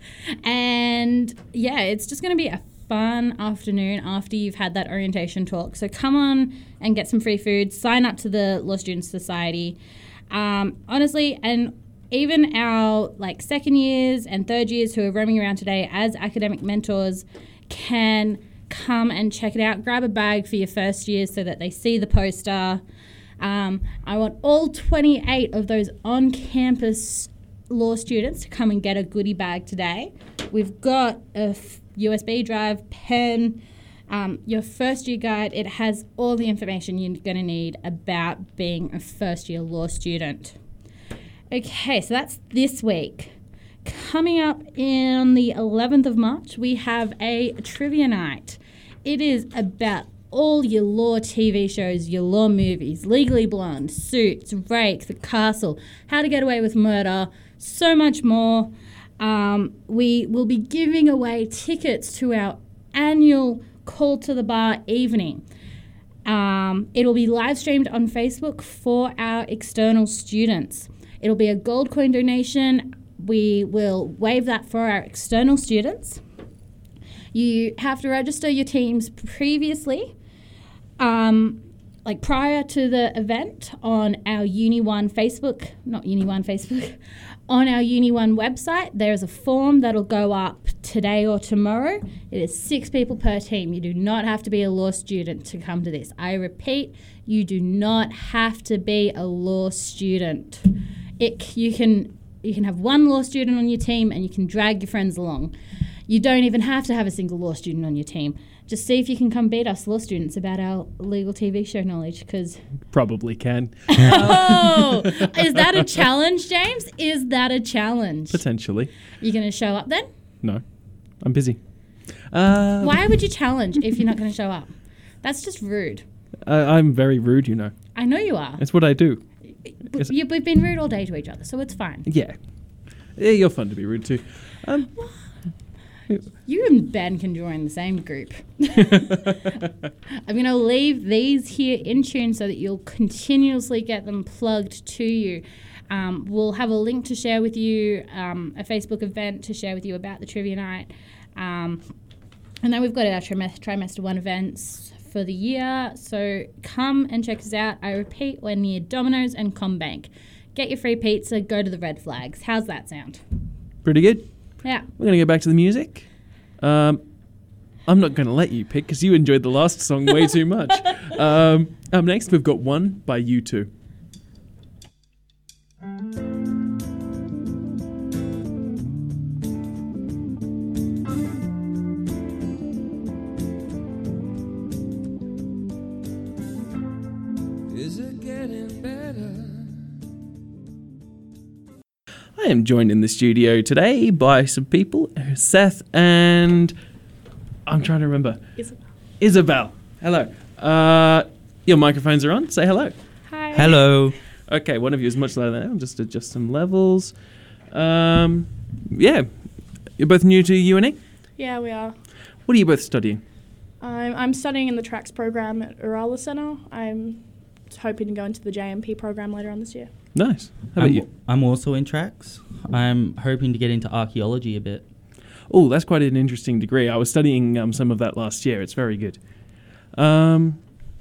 and yeah, it's just going to be a fun afternoon after you've had that orientation talk. So come on and get some free food, sign up to the Law Students Society. Um, honestly, and even our like second years and third years who are roaming around today as academic mentors can come and check it out. Grab a bag for your first years so that they see the poster. Um, I want all 28 of those on campus law students to come and get a goodie bag today. We've got a f- USB drive, pen, um, your first year guide. It has all the information you're going to need about being a first year law student. Okay, so that's this week. Coming up in the 11th of March, we have a trivia night. It is about all your law TV shows, your law movies, Legally Blonde, Suits, Rake, The Castle, How to Get Away with Murder, so much more. Um, we will be giving away tickets to our annual Call to the Bar evening. Um, it'll be live streamed on Facebook for our external students. It'll be a gold coin donation. We will waive that for our external students. You have to register your teams previously, um, like prior to the event on our Uni One Facebook, not Uni One Facebook, on our Uni One website. There is a form that'll go up today or tomorrow. It is six people per team. You do not have to be a law student to come to this. I repeat, you do not have to be a law student. It, c- you can you can have one law student on your team and you can drag your friends along. You don't even have to have a single law student on your team. Just see if you can come beat us law students about our legal TV show knowledge because Probably can. oh, is that a challenge, James? Is that a challenge? Potentially. You're going to show up then? No. I'm busy. Uh, Why would you challenge if you're not going to show up? That's just rude. I, I'm very rude, you know. I know you are. It's what I do. B- Is it- you- We've been rude all day to each other, so it's fine. Yeah. Yeah, you're fun to be rude to. Um, You and Ben can join the same group. I'm going to leave these here in tune so that you'll continuously get them plugged to you. Um, we'll have a link to share with you, um, a Facebook event to share with you about the trivia night. Um, and then we've got our trimester, trimester one events for the year. So come and check us out. I repeat, we're near Domino's and Combank. Get your free pizza, go to the red flags. How's that sound? Pretty good. Yeah. We're going to go back to the music. Um, I'm not going to let you pick because you enjoyed the last song way too much. Um, up next, we've got one by you two. Is it getting better? I am joined in the studio today by some people, Seth and I'm trying to remember. Isabel. Isabel. Hello. Uh, your microphones are on. Say hello. Hi. Hello. Okay, one of you is much lower than I am. Just adjust some levels. Um, yeah, you're both new to UNE. Yeah, we are. What are you both studying? I'm, I'm studying in the tracks program at Urala Centre. I'm hoping to go into the JMP program later on this year. Nice. How about I'm, you? I'm also in tracks. I'm hoping to get into archaeology a bit. Oh, that's quite an interesting degree. I was studying um, some of that last year. It's very good. Um,